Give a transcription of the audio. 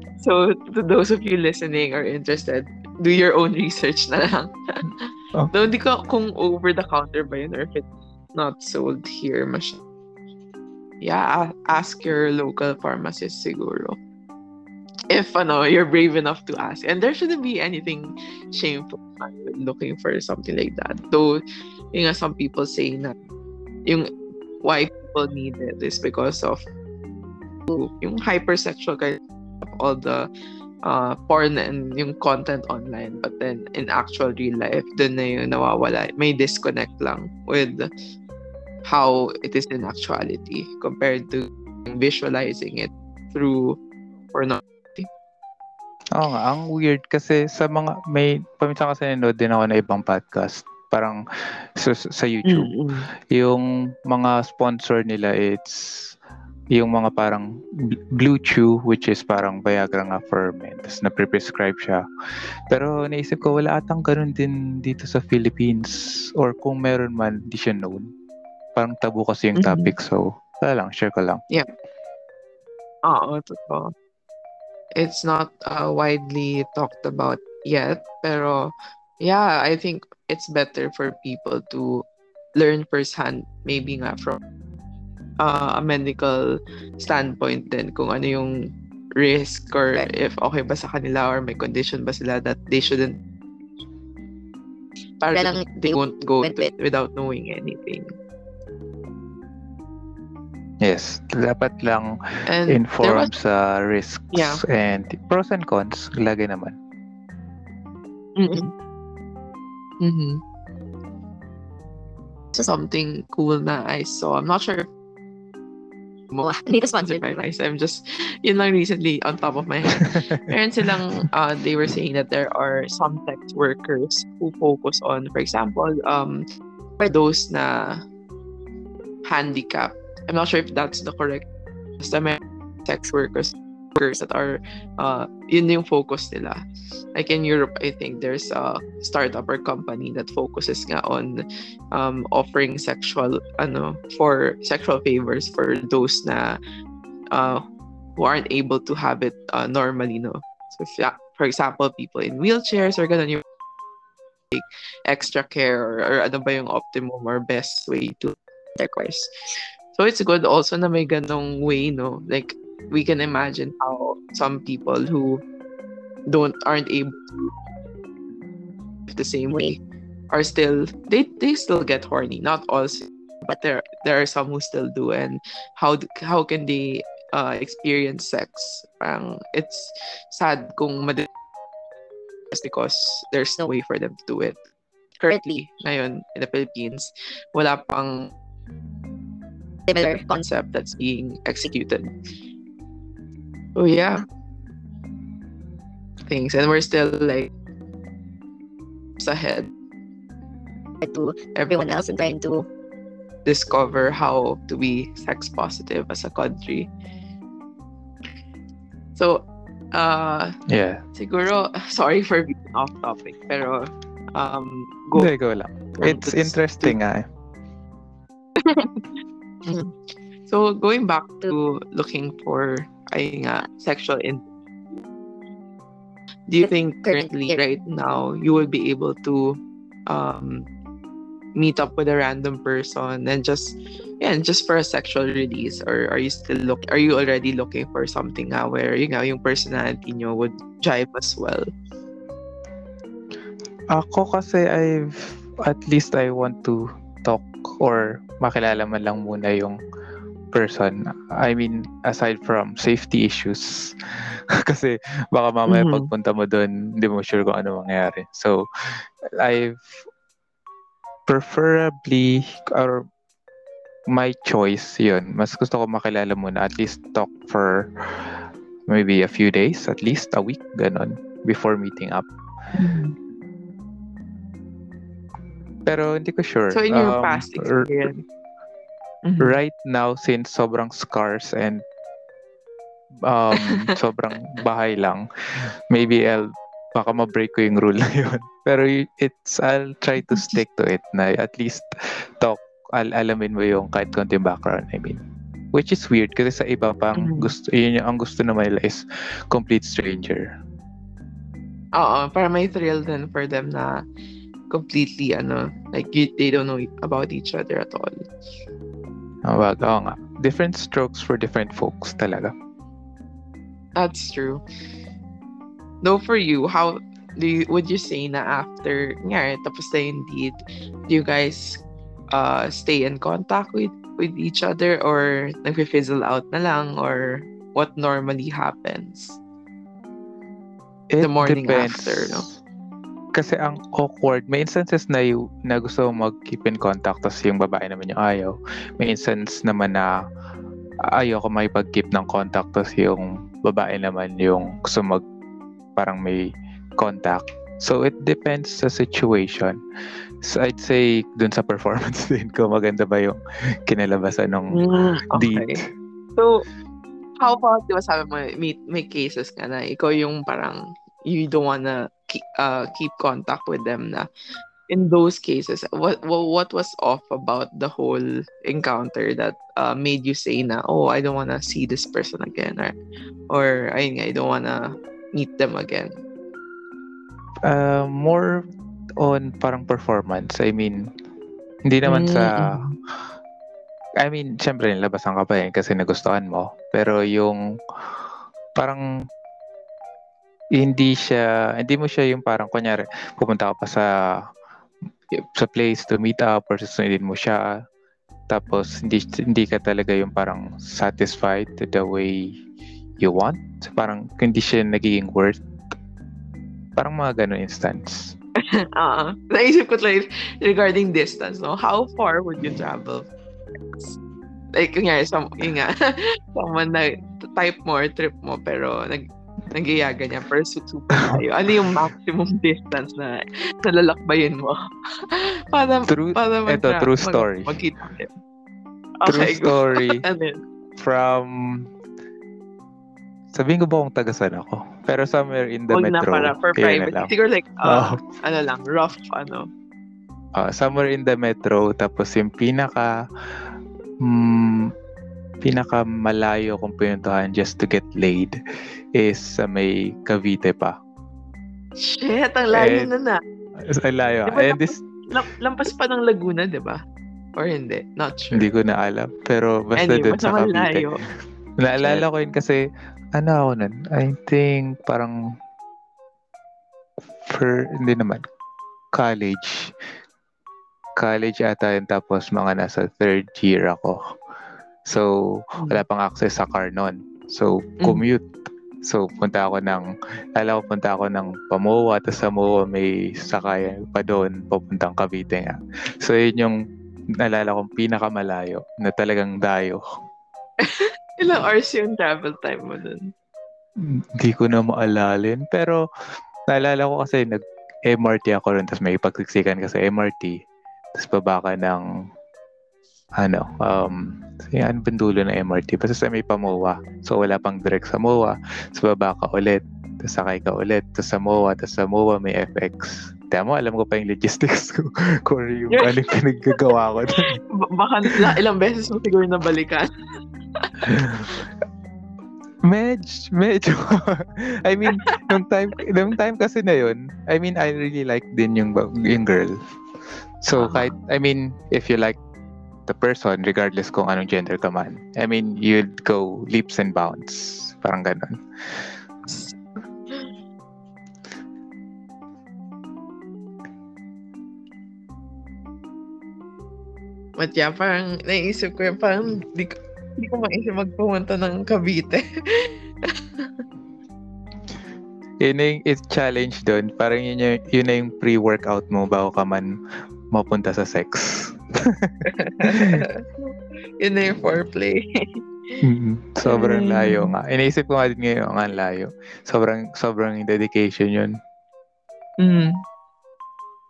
so to those of you listening or interested, do your own research na lang. Oh. Though hindi ko kung over the counter ba yun or if it's not sold here masyado. Yeah, ask your local pharmacist siguro. If ano, you're brave enough to ask. And there shouldn't be anything shameful looking for something like that. Though, you know, some people say na yung why people need it is because of yung hypersexual of all the uh, porn and yung content online. But then, in actual real life, dun na yung nawawala. May disconnect lang with how it is in actuality compared to visualizing it through porno. Oo nga, ang weird kasi sa mga, may, paminsan kasi nanood din ako na ibang podcast. Parang sa, sa YouTube. Mm-mm. Yung mga sponsor nila, it's yung mga parang bl- Blue Chew, which is parang Viagra nga for men. Tapos na-prescribe siya. Pero naisip ko, wala atang ganun din dito sa Philippines. Or kung meron man, di siya known. Parang tabu kasi yung Mhm. topic. So, wala lang, share ko lang. Oo, totoo. It's not uh, widely talked about yet, pero yeah, I think it's better for people to learn firsthand, maybe nga from uh, a medical standpoint din, kung ano yung risk or if okay ba sa kanila or may condition ba sila that they shouldn't parang lang they they won't go without knowing anything. Yes, dapat lang And there inform was sa risks Yeah. and pros and cons, lagi naman. mm Mhm. something cool na I saw. I'm not sure if mo hindi ka sponsored. Spotify guys. I'm just yun lang recently on top of my head. Meron silang uh, they were saying that there are some sex workers who focus on for example um for those na handicapped. I'm not sure if that's the correct may sex workers workers that are uh yun yung focus nila. Like in Europe, I think there's a startup or company that focuses nga on um, offering sexual ano for sexual favors for those na uh, who aren't able to have it uh, normally no so if, yeah, for example people in wheelchairs ganun yung take extra care or, or ano ba yung optimum or best way to intercourse so it's good also na may ganong way no? Like we can imagine how some people who don't aren't able to the same way are still they they still get horny. Not all but there there are some who still do. And how how can they uh, experience sex? Parang it's sad kung mad- just because there's no way for them to do it. Currently. ngayon in the Philippines wala pang Similar concept. concept that's being executed oh yeah things and we're still like ahead to everyone else and trying to discover how to be sex positive as a country. So, uh, Yeah. siguro, sorry for being off topic, pero, um, go. Hindi, go lang. It's interesting nga eh. So, going back to looking for, ay nga, sexual in do you think currently, right now, you will be able to, um, meet up with a random person and just yeah, and just for a sexual release? Or are you still look are you already looking for something nga where you know yung personality nyo would jive as well? Ako kasi I've at least I want to talk or makilala man lang muna yung person. I mean, aside from safety issues. kasi baka mamaya Mhm. pagpunta mo doon, hindi mo sure kung ano mangyayari. So, I've preferably or my choice yun. Mas gusto ko makilala muna. At least talk for maybe a few days, at least a week, ganon, before meeting up. Pero hindi ko sure. so in your Um, past r- experience Mhm. right now since sobrang scarce and um sobrang bahay lang maybe I'll baka ma-break ko yung rule na yun pero it's I'll try to stick to it na at least talk al alamin mo yung kahit konting background I mean which is weird kasi sa iba pang Mhm. gusto yun yung ang gusto naman nila is complete stranger Oo, para may thrill din for them na completely ano like you, they don't know about each other at all oo nga different strokes for different folks talaga That's true. Though for you, how do you would you say na after nga tapos na yung date, do you guys uh stay in contact with with each other or nagfi-fizzle out na lang or what normally happens? It The morning depends. after, no? Kasi ang awkward, may instances na, yu- na gusto mag-keep in contact tapos yung babae naman yung ayaw. May instance naman na ayaw ko makipag-keep ng contact tapos yung babae naman yung gusto mag parang may contact. So it depends sa situation. So I'd say dun sa performance din ko maganda ba yung kinalabasan ng okay. date. So, how about, di ba sabi mo, may, may cases ka na ikaw yung parang you don't wanna keep, uh, keep contact with them na in those cases, what what, was off about the whole encounter that uh, made you say na, oh, I don't wanna see this person again or, or ayun nga, I don't wanna meet them again. Uh, more on parang performance. I mean, hindi naman sa Mm, I mean, syempre nilabasan ka pa eh kasi nagustuhan mo. Pero yung parang hindi siya, hindi mo siya yung parang, kunyari, pupunta ka pa sa sa place to meet up or susundin mo siya tapos hindi hindi ka talaga yung parang satisfied the way you want parang hindi siya nagiging worth parang mga ganun instance Oo. Naisip ko like regarding distance, no? How far would you travel? Like, kunyari, some, yun nga, someone na type mo or trip mo, pero nag, nagiyaga niya, pero super tayo. Ano yung maximum distance na nalalakbayin mo? para, True- para mag- eto, true story. Magkita kayo. true Okay, go. story Ano from sabihin ko ba kung taga saan ako pero somewhere in the Huwag na metro para for kaya na private. lang. Siguro like, uh, Oh. ano lang, rough, ano. Ah, somewhere in the metro tapos yung pinaka mm, pinaka malayo kong pinuntahan just to get laid is sa may Cavite pa. Shit, ang layo Eh, na na. Ang layo. Di ba And this Lam- lampas pa ng Laguna, di ba? Or hindi? Not sure. hindi ko na alam pero basta anyway, dun sa Cavite. malayo. Naalala ko yun kasi ano ako nun? I think parang for hindi naman college college ata yun tapos mga nasa third year ako. So, wala pang access sa car noon. So, commute. So, punta ako ng, alam ko punta ako ng Pamoa, tapos sa Moa may sakayan pa doon, papuntang Cavite nga. So, yun yung naalala kong pinakamalayo na talagang dayo. Ilang hours yung travel time mo dun? Hindi ko na maalalin. Pero, naalala ko kasi nag MRT ako rin, tapos may pagsiksikan ka sa MRT. Tapos baba ka ng, ano, um, yan, bandulo ng MRT. Basta sa may pamowa. So, wala pang direct sa MOA. Tapos baba ka ulit. Tapos sakay ka ulit. Tapos sa MOA. Tapos sa MOA may FX. Mo, alam ko pa yung logistics ko. Kung ano yung anong pinaggagawa ko. B- baka la- ilang beses mo siguro nabalikan. Medj, medyo. I mean, nung time, nung time kasi na yun, I mean, I really like din yung, yung girl. So, Ah. kahit, I mean, if you like the person, regardless kung anong gender ka man, I mean, you'd go leaps and bounds. Parang ganun. But yeah, parang naisip ko yun, parang di ko, di ko maisip magpumunta ng Cavite. Yun na yung it's challenge doon. Parang yun, yun na yung pre-workout mo bago ka man mapunta sa sex. Yun na yung foreplay. Mhm. Sobrang Mm. layo nga. Inaisip ko nga din ngayon ang layo. Sobrang, sobrang dedication yun. Mm.